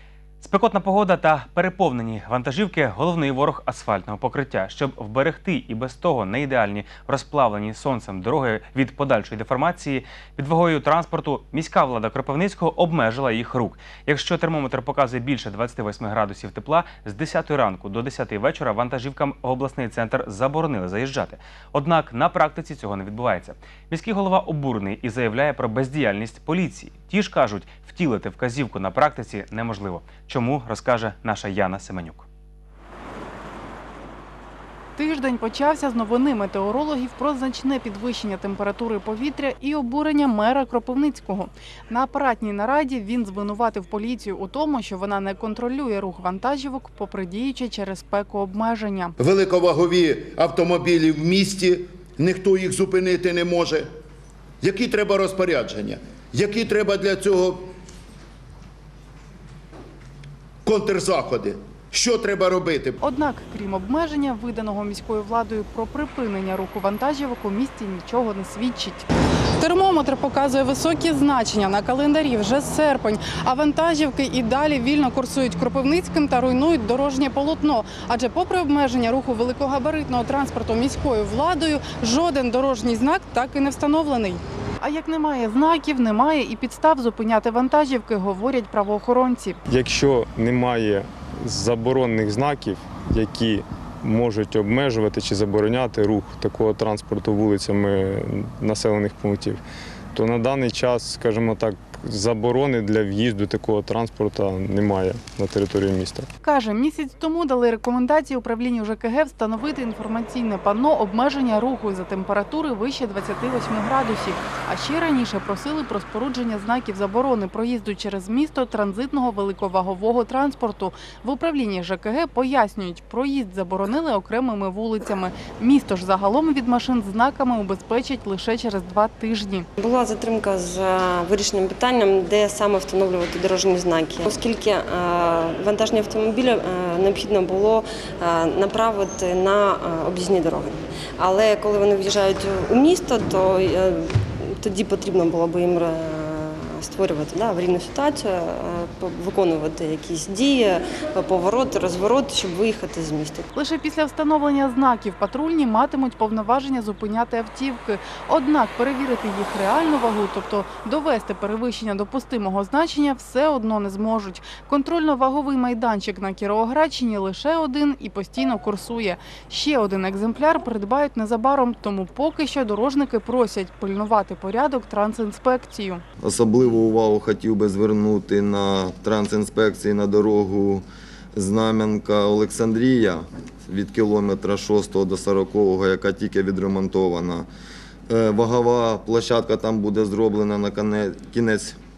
Спекотна погода та переповнені вантажівки головний ворог асфальтного покриття. Щоб вберегти і без того не ідеальні розплавлені сонцем дороги від подальшої деформації, під вагою транспорту міська влада Кропивницького обмежила їх рух. Якщо термометр показує більше 28 градусів тепла, з 10 ранку до 10 вечора вантажівкам в обласний центр заборонили заїжджати. Однак на практиці цього не відбувається. Міський голова обурений і заявляє про бездіяльність поліції. Ті ж кажуть, втілити вказівку на практиці неможливо. Чому розкаже наша Яна Семенюк. Тиждень почався з новини метеорологів про значне підвищення температури повітря і обурення мера Кропивницького. На апаратній нараді він звинуватив поліцію у тому, що вона не контролює рух вантажівок, попри діючі через спеку обмеження. великовагові автомобілі в місті, ніхто їх зупинити не може. Які треба розпорядження? Які треба для цього контрзаходи? Що треба робити? Однак, крім обмеження, виданого міською владою про припинення руху вантажівок у місті нічого не свідчить. Термометр показує високі значення на календарі вже серпень, а вантажівки і далі вільно курсують Кропивницьким та руйнують дорожнє полотно. Адже, попри обмеження руху великогабаритного транспорту міською владою, жоден дорожній знак так і не встановлений. А як немає знаків, немає і підстав зупиняти вантажівки, говорять правоохоронці. Якщо немає заборонних знаків, які можуть обмежувати чи забороняти рух такого транспорту вулицями населених пунктів, то на даний час, скажімо так, заборони для в'їзду такого транспорту немає на територію міста. Каже, місяць тому дали рекомендації управлінню ЖКГ встановити інформаційне панно обмеження руху за температури вище 28 градусів. А ще раніше просили про спорудження знаків заборони проїзду через місто транзитного великовагового транспорту. В управлінні ЖКГ пояснюють, проїзд заборонили окремими вулицями. Місто ж загалом від машин знаками убезпечить лише через два тижні. Була затримка з вирішенням питанням, де саме встановлювати дорожні знаки, оскільки е, вантажні автомобілі е, необхідно було е, направити на об'їзні дороги. Але коли вони в'їжджають у місто, то тоді потрібно було б їм створювати да, аварійну ситуацію, е, виконувати якісь дії, е, повороти, розвороти, щоб виїхати з міста. Лише після встановлення знаків патрульні матимуть повноваження зупиняти автівки. Однак перевірити їх реальну вагу, тобто довести перевищення допустимого значення, все одно не зможуть. Контрольно-ваговий майданчик на Кіровоградщині лише один і постійно курсує. Ще один екземпляр придбають незабаром, тому поки що дорожники просять пильнувати порядок трансінспекцію. Особливу увагу хотів би звернути на трансінспекції на дорогу Знам'янка Олександрія від кілометра 6 до 40, яка тільки відремонтована. Е, Вагова площадка там буде зроблена на кінець